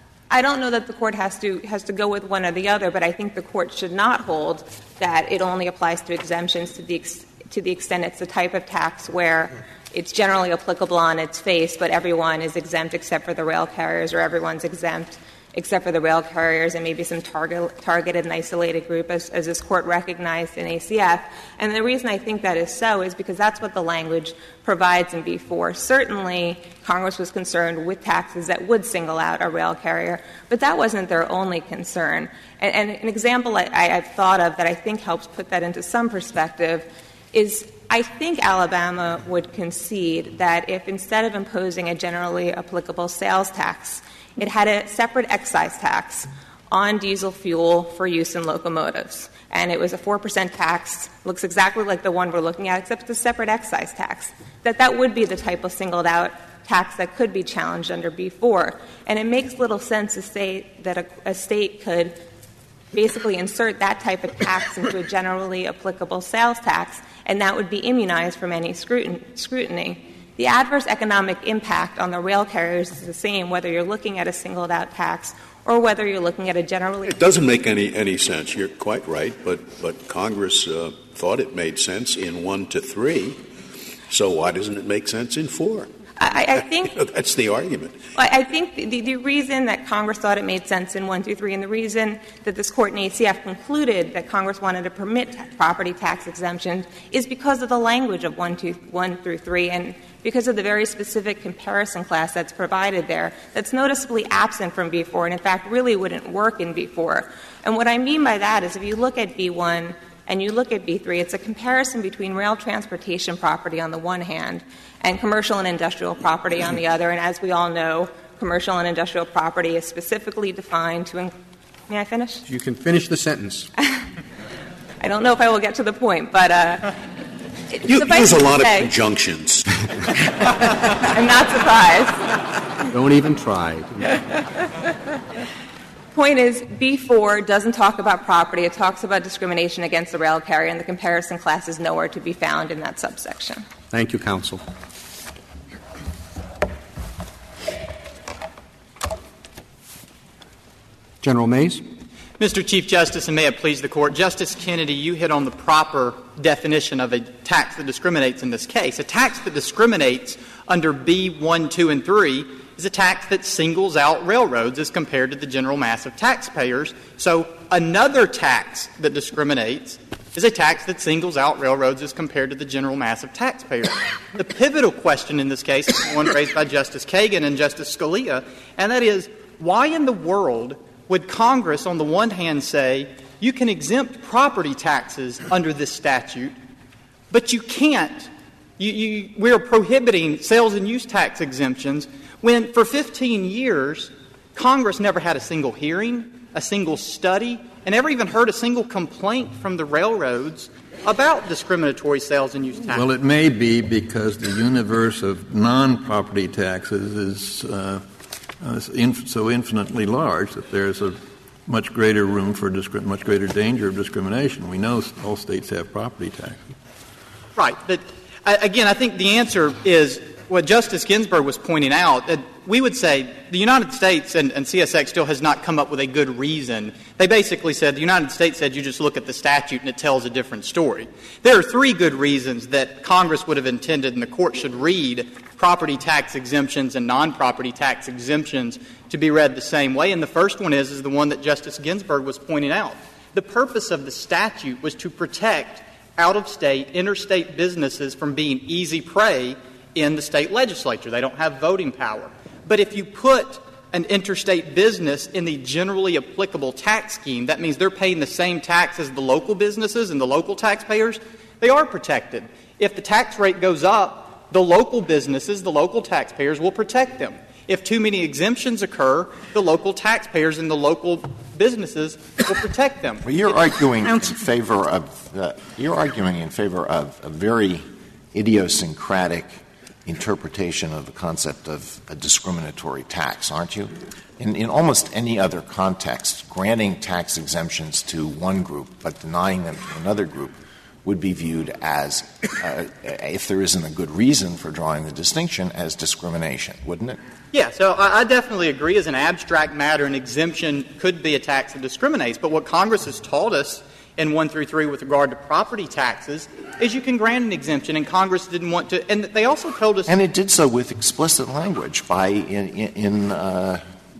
I don't know that the court has to has to go with one or the other, but I think the court should not hold that it only applies to exemptions to the ex- to the extent it's the type of tax where it's generally applicable on its face, but everyone is exempt except for the rail carriers, or everyone's exempt except for the rail carriers and maybe some target, targeted and isolated group, as, as this court recognized in ACF. And the reason I think that is so is because that's what the language provides in B4. Certainly, Congress was concerned with taxes that would single out a rail carrier, but that wasn't their only concern. And, and an example I, I've thought of that I think helps put that into some perspective is I think Alabama would concede that if instead of imposing a generally applicable sales tax, it had a separate excise tax on diesel fuel for use in locomotives. And it was a 4% tax, looks exactly like the one we're looking at, except it's a separate excise tax. That that would be the type of singled out tax that could be challenged under B4. And it makes little sense to say that a, a state could basically insert that type of tax into a generally applicable sales tax, and that would be immunized from any scrutiny. The adverse economic impact on the rail carriers is the same whether you're looking at a singled out tax or whether you're looking at a generally. It doesn't make any, any sense. You're quite right, but, but Congress uh, thought it made sense in 1 to 3. So why doesn't it make sense in 4? I, I think that's the argument. I think the, the reason that Congress thought it made sense in 1 through 3 and the reason that this court in ACF concluded that Congress wanted to permit property tax exemptions is because of the language of 1, 2, 1 through 3 and because of the very specific comparison class that's provided there that's noticeably absent from B4 and in fact really wouldn't work in B4. And what I mean by that is if you look at B1 and you look at B3, it's a comparison between rail transportation property on the one hand and commercial and industrial property on the other. And as we all know, commercial and industrial property is specifically defined to. May I finish? You can finish the sentence. I don't know if I will get to the point, but. Uh, Uh, you use a lot say, of conjunctions. I'm not surprised. Don't even try. Point is, B4 doesn't talk about property. It talks about discrimination against the rail carrier, and the comparison class is nowhere to be found in that subsection. Thank you, counsel. General Maze. Mr. Chief Justice, and may it please the Court, Justice Kennedy, you hit on the proper definition of a tax that discriminates in this case. A tax that discriminates under B 1, 2, and 3 is a tax that singles out railroads as compared to the general mass of taxpayers. So another tax that discriminates is a tax that singles out railroads as compared to the general mass of taxpayers. the pivotal question in this case is one raised by Justice Kagan and Justice Scalia, and that is why in the world would Congress, on the one hand, say you can exempt property taxes under this statute, but you can't? You, you, we are prohibiting sales and use tax exemptions when for 15 years Congress never had a single hearing, a single study, and never even heard a single complaint from the railroads about discriminatory sales and use tax. Well, it may be because the universe of non property taxes is uh, uh, so infinitely large that there's a much greater room for much greater danger of discrimination. We know all states have property taxes. Right. But uh, again, I think the answer is what Justice Ginsburg was pointing out. That we would say the United States and, and, CSX still has not come up with a good reason. They basically said the United States said you just look at the statute and it tells a different story. There are three good reasons that Congress would have intended and the court should read property tax exemptions and non-property tax exemptions to be read the same way. And the first one is, is the one that Justice Ginsburg was pointing out. The purpose of the statute was to protect out-of-state, interstate businesses from being easy prey in the state legislature. They don't have voting power. But if you put an interstate business in the generally applicable tax scheme, that means they're paying the same tax as the local businesses and the local taxpayers. They are protected. If the tax rate goes up, the local businesses, the local taxpayers will protect them. If too many exemptions occur, the local taxpayers and the local businesses will protect them. Well, you're arguing in favor of uh, you're arguing in favor of a very idiosyncratic interpretation of the concept of a discriminatory tax, aren't you? In, in, almost any other context, granting tax exemptions to one group but denying them to another group would be viewed as, uh, if there isn't a good reason for drawing the distinction, as discrimination, wouldn't it? Yeah, so I, I definitely agree. As an abstract matter, an exemption could be a tax that discriminates. But what Congress has taught us in 1 through 3 with regard to property taxes is you can grant an exemption, and Congress didn't want to. And they also told us. And it did so with explicit language by in, in uh,